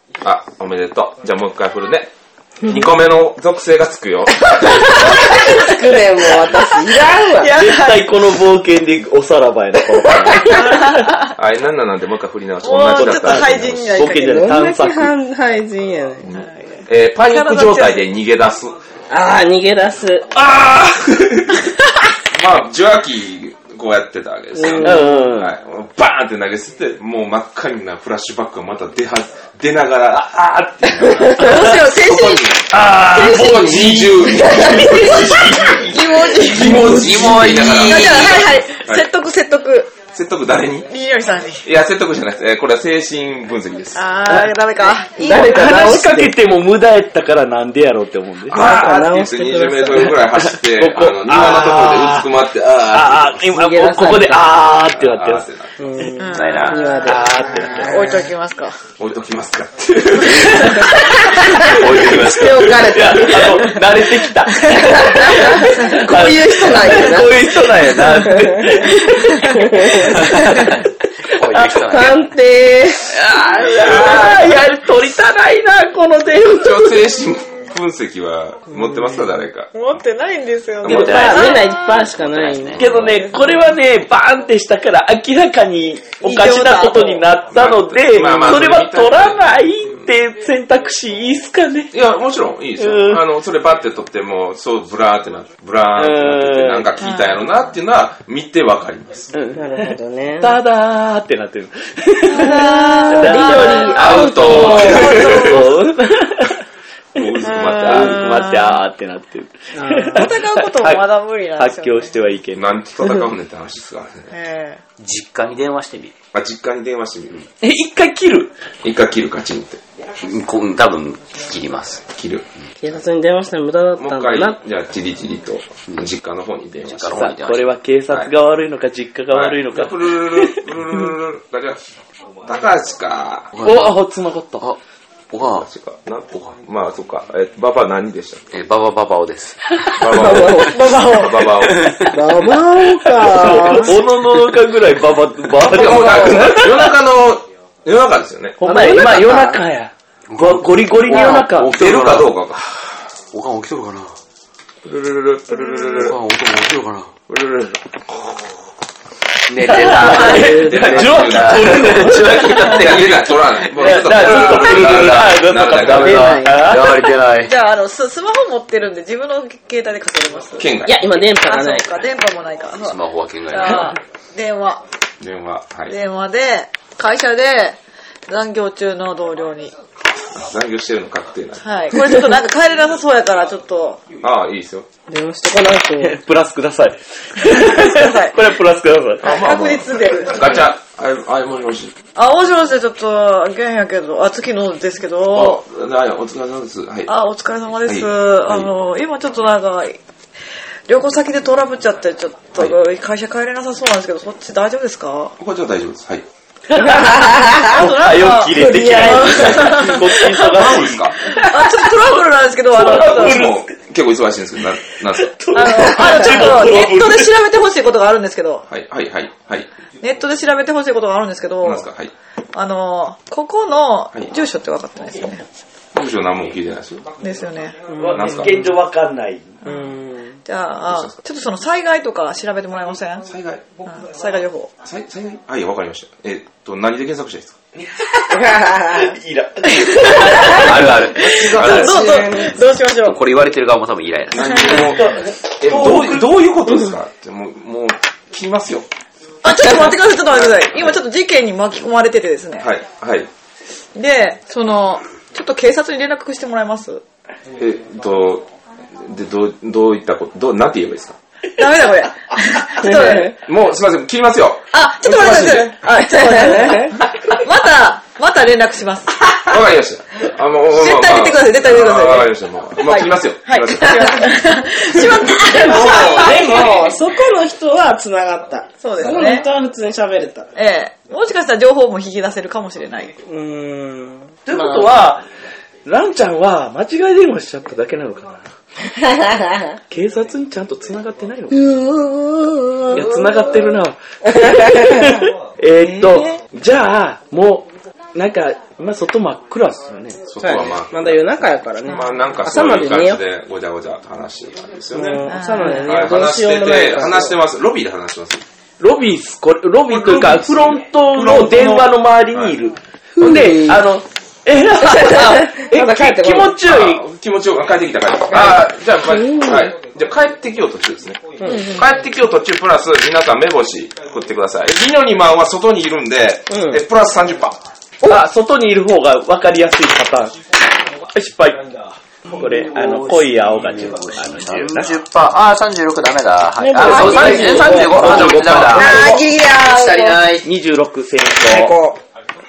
あ、おめでとう。じゃあもう一回振るね。2個目の属性がつくよ。作れ、もう私、いらんわ。絶対この冒険でおさらばやな、このあい、なんなんなんでもう一回振り直して。もうち同ょっじだっとたら。廃人になり冒か険けじゃる。ない、どんだ探け索。犯廃人やねん。えー、パニック状態で逃げ出す。ああ、逃げ出す。あーまあ、受話器、こうやってたわけですよ。うんうん。はい、バーンって投げ捨てて、もう真っ赤になフラッシュバックがまた出は、出ながら、あーって言いながらどうしよう、精神あー、もう20。疑問人。疑問疑問言いじゃながあ、ら。はいは。はいい説得、説得。説得誰にリノリさんに。いや、説得じゃないです。えーこれは精神分析です。あー、ダメか。誰か直話ししかて。けても無駄やったからなんでやろうって思うんで。ああーって言って20メートルぐらい走って、あの、庭のところでうんつくまって、ああ、今、逃げ出されたここで、あーってー、なっあーてまっす。てなってうんうんないな。庭で。置いときますか。置いときますかって。しておかれいや、あた。この、慣れてき た。こういう人なんやなう。いう人なんやなって。こういう人なん探や偵。 あーいや、取りたないな、この電話。一応精神分析は持ってますか、誰か。持ってないんですよね。持ってないまあ、みんな1%しか ないね。けどね、これはね、バーンってしたから明らかにおかしなことになったので、まあまあそれは取らないって選択肢いいっすかねいや、もちろんいいですうんよ。あの、それバッて取っても、そう、ブラーってなって、ブラーってなってて、なんか聞いたんやろなっていうのは見てわかります。なるほどね。ただーってなってる。アウトもううずくまっ待ってあーってなってる。戦うこともまだ無理なんです発よ、ね。狂してはいけて、ない。なんて戦うんねんって話ですからね。え実家に電話してみる。まあ、実家に電話してみる。え、一回切る一回切る、カチンって。うんこうん多分切ります。切る。警察に電話したら無駄だったんもう一だな。回、じゃあ、チリチリと、実家の方に電話して。実家の方さあ、これは警察が悪いのか、実家が悪いのか。プルルルルルルルルルガチャ。高橋か。お、あ、繋がった。おが、確か。なまあ、そっか。え、ババア何でしたっえー、ババババオです。けババオ。ババオ。ババオか。おのののかぐらいババ、ババいやもうだ夜中の、夜中ですよね。ほんまや、今夜中や。ごゴリゴリに夜中。起きてるかどうかが。おかん起きとるかなプルルルルプルルルルおかんお父さん起きとるかなプルルルル。寝てた。えだからジョーキー取るのいやいや取らない。もうちょっとだからずっとなんだなんだなんだないやはり出なえい。じゃあ、あのス、スマホ持ってるんで、自分の携帯でかけれます県いや外。、今電波あ、がそなうい。か、電波もないから。スじマホは県外ゃあだ。、電話、電話。はい。電話で、会社で残業中の同僚に。残業してるの確定なはい。これちょっとなんか帰れなさそうやから、ちょっと、ああ、いいですよ。電話してかないと。プラスくだ さい。ださいこれはプラスください。確実で。ガチャ。あ、あ、もしもし。あ、もしもし、ちょっと、現やけど、あ、月のですけあ、ど、はい、お疲れ様です。はい。あ、お疲れ様です。はいはいあの、今ちょっとなんか、旅行先でトラブっちゃって、ちょっと会社帰れなさそうなんですけど、そっち大丈夫ですかこっちは大丈夫です。はい。あとなんか、あ、ちょっ切れてきない。こっち何忙でしすい。かとトラブルなんですけど、あの、あの、僕も結構忙しいんですけど、ななんですかあのちょ っとネットで調べてほしいことがあるんですけど、はい、はい、はい、はい。ネットで調べてほしいことがあるんですけど何、ですかはい。あの、ここの住所って分かってないですよね。むしろ何も聞いてないですよ。ですよね。何ですか現状わかんない。じゃあ、ちょっとその災害とか調べてもらえません災害。うん災害情報。災災害はい、わかりました。えっと、何で検索したいですかイラ。あるある。あるあるどうどうどうしましょうこれ言われてる側も多分イライラ。何でも、え、どういう、どういうことですかって、もう、もう、聞きますよ。あ、ちょっと待ってください、ちょっと待ってください。今ちょっと事件に巻き込まれててですね。はい、はい。で、その、ちょっと警察に連絡してもらえますえっと、で、どう、どういったこと、どう、なんて言えばいいですかダメだこ れ。ちょっと待って。もう、すいません、切りますよ。あ、ちょっと待ってください。あ、ちょっと待ってください。 また、また連絡します。わかりました。あ、もう、もう絶対まあ見てください絶対見てくださいあわかりました、もう。もう切りますよ。はい。切しりますよま った。でも、そこの人は繋がった。そうですねそこの人は普通に喋れた。ええ、もしかしたら情報も引き出せるかもしれない。ということは、ランちゃんは間違い電話しちゃっただけなのか な警察にちゃんと繋がってないのかないや、繋がってる な。えーっと、じゃあ、もう、なんか、今外真っ暗っすよね。そこはま あ、まだ夜中やからね。まあ、なんか朝そうまいでう感寝よじで、ごちゃごちゃ話してたんですよう。ね。朝まで寝はよい、う。どう話ししようてもないて、から。話してます。ロビーで話してます。ロビーっす、これ、ロビーというか、フロントの電話の周りにいる。ほんで、あの、 えらまだ帰っえ、て気こない持ちよいあ気持ちよく、帰ってきた、帰ってきた。あーじゃあ、まはい。じゃあ、帰ってきよう途中ですね。帰ってきよう途中、プラス、皆さん目星振ってください。リノリマンは外にいるんで、えプラス30%。あ、外にいる方が分かりやすいパターン。失敗。これ、あの、濃い青がちょっと、あの、 30%、あー36ダメだ。はい。ああー、そう、30 35%ダメだ。あー、ギリギリ足りだ。ない。 26成最功。高。